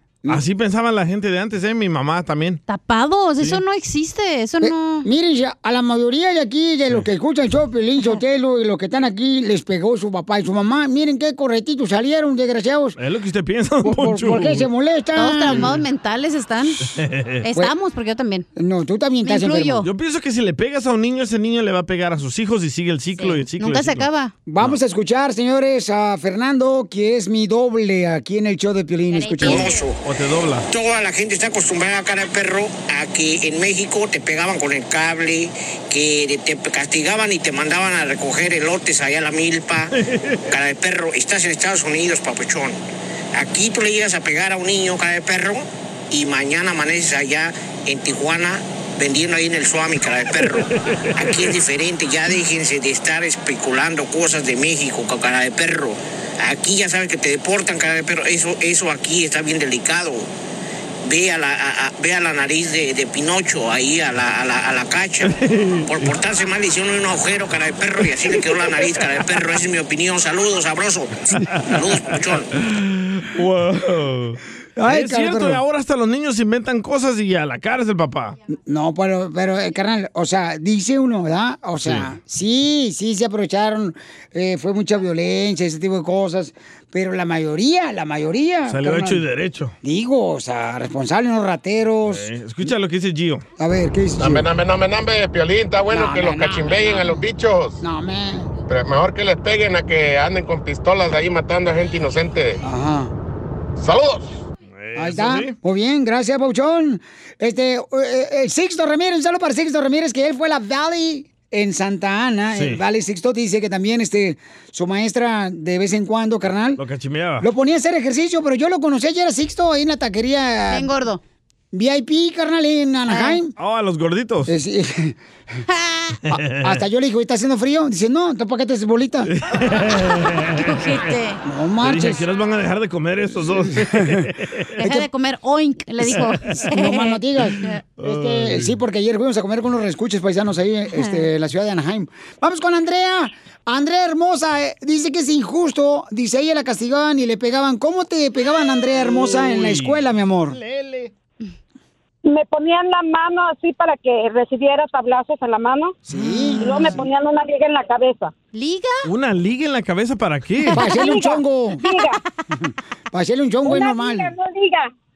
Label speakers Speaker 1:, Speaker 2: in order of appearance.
Speaker 1: Así pensaba la gente de antes, ¿eh? Mi mamá también.
Speaker 2: Tapados, eso no existe, eso
Speaker 3: Eh,
Speaker 2: no...
Speaker 3: Miren, ya, a la mayoría de aquí, de los que escuchan el show, Pelín Sotelo y los que están aquí, les pegó su papá y su mamá. Miren qué corretitos salieron, desgraciados.
Speaker 1: Es lo que usted piensa, don
Speaker 3: ¿Por, por-
Speaker 1: Poncho.
Speaker 3: por qué se molestan?
Speaker 2: Todos traumados mentales están.
Speaker 1: Eh.
Speaker 2: Estamos, porque yo también.
Speaker 3: No, tú también
Speaker 2: Me incluyo.
Speaker 1: Yo pienso que si le pegas a un niño, ese niño le va a pegar a sus hijos y sigue el ciclo y el ciclo. y el ciclo.
Speaker 3: Vamos a escuchar, señores, a Fernando, que es mi doble aquí en el show de Piolín. Escuchemos.
Speaker 1: O te dobla.
Speaker 4: Toda la gente está acostumbrada acá al perro a que en México te pegaban con el cable, que te castigaban y te mandaban a recoger elotes allá a la milpa. Cara de perro, estás en Estados Unidos, papuchón. Aquí tú le llegas a pegar a un niño, cara de perro, y mañana amaneces allá en Tijuana vendiendo ahí en el Suami, cara de perro. Aquí es diferente, ya déjense de estar especulando cosas de México, ca- cara de perro. Aquí ya saben que te deportan, cara de perro. Eso, eso aquí está bien delicado ve a la, a- a- ve a la nariz de, de Pinocho, ahí a la, a, la, a la cacha. Por portarse mal le hicieron un agujero, cara de perro, y así le quedó la nariz, cara de perro. Esa es mi opinión. Saludos, sabroso. Saludos, puchón.
Speaker 1: Wow.
Speaker 3: Ay,
Speaker 1: es
Speaker 3: cara,
Speaker 1: cierto,
Speaker 3: perro.
Speaker 1: ahora hasta los niños inventan cosas y a la cárcel, papá.
Speaker 3: No, pero, pero eh, carnal, o sea, dice uno, ¿verdad? O sea, sí, sí, se aprovecharon, eh, fue mucha violencia, ese tipo de cosas, pero la mayoría, la mayoría.
Speaker 1: Salió
Speaker 3: carnal,
Speaker 1: hecho y derecho.
Speaker 3: Digo, o sea, responsables, no rateros.
Speaker 1: Eh, Escucha lo que dice Gio.
Speaker 3: A ver, ¿qué dice?
Speaker 5: Dame, dame, dame, dame, Piolín, está bueno que los cachimbellen a los bichos.
Speaker 3: No, me.
Speaker 5: Pero mejor que les peguen a que anden con pistolas ahí matando a gente inocente.
Speaker 3: Ajá.
Speaker 5: ¡Saludos!
Speaker 3: Ahí está. Muy bien, gracias, Pauchón. Este, eh, eh, Sixto Ramírez, un saludo para Sixto Ramírez, que él fue a la Valley en Santa Ana.
Speaker 1: Sí.
Speaker 3: El Valley Sixto dice que también este, su maestra de vez en cuando, carnal.
Speaker 1: Lo cachimeaba.
Speaker 3: ¿Mm? Lo ponía a hacer ejercicio, pero yo lo conocí ayer a Sixto ahí en la taquería.
Speaker 2: Bien gordo.
Speaker 3: VIP, carnal, en Anaheim.
Speaker 1: Oh, a los gorditos.
Speaker 6: Ah.
Speaker 3: A- Eh, Ah. Hasta yo le dije, "Oye, ¿está haciendo frío? Dice, no, entonces ¿para qué te haces bolita? No
Speaker 1: Te
Speaker 3: marches.
Speaker 1: dije, ¿qué nos van a dejar de comer estos dos?
Speaker 2: Deja de comer oink, le dijo.
Speaker 3: No más no digas. Este,
Speaker 1: Ay.
Speaker 3: sí, porque ayer fuimos a comer con unos reescuches paisanos ahí este, en la ciudad de Anaheim. Vamos con Andrea. Andrea hermosa, eh, dice que es injusto. Dice, a ella la castigaban y le pegaban. ¿Cómo te pegaban, Andrea hermosa, en la
Speaker 7: Uy.
Speaker 3: escuela, mi amor?
Speaker 7: Me ponían la mano así para que recibiera tablazos en la mano.
Speaker 3: Sí.
Speaker 7: Y luego me ponían una liga en la cabeza.
Speaker 2: ¿Liga?
Speaker 1: ¿Una liga en la cabeza para qué?
Speaker 3: Para hacerle un
Speaker 7: Liga,
Speaker 3: chongo. Para hacerle un chongo es
Speaker 7: Una
Speaker 3: normal.
Speaker 7: liga, no liga.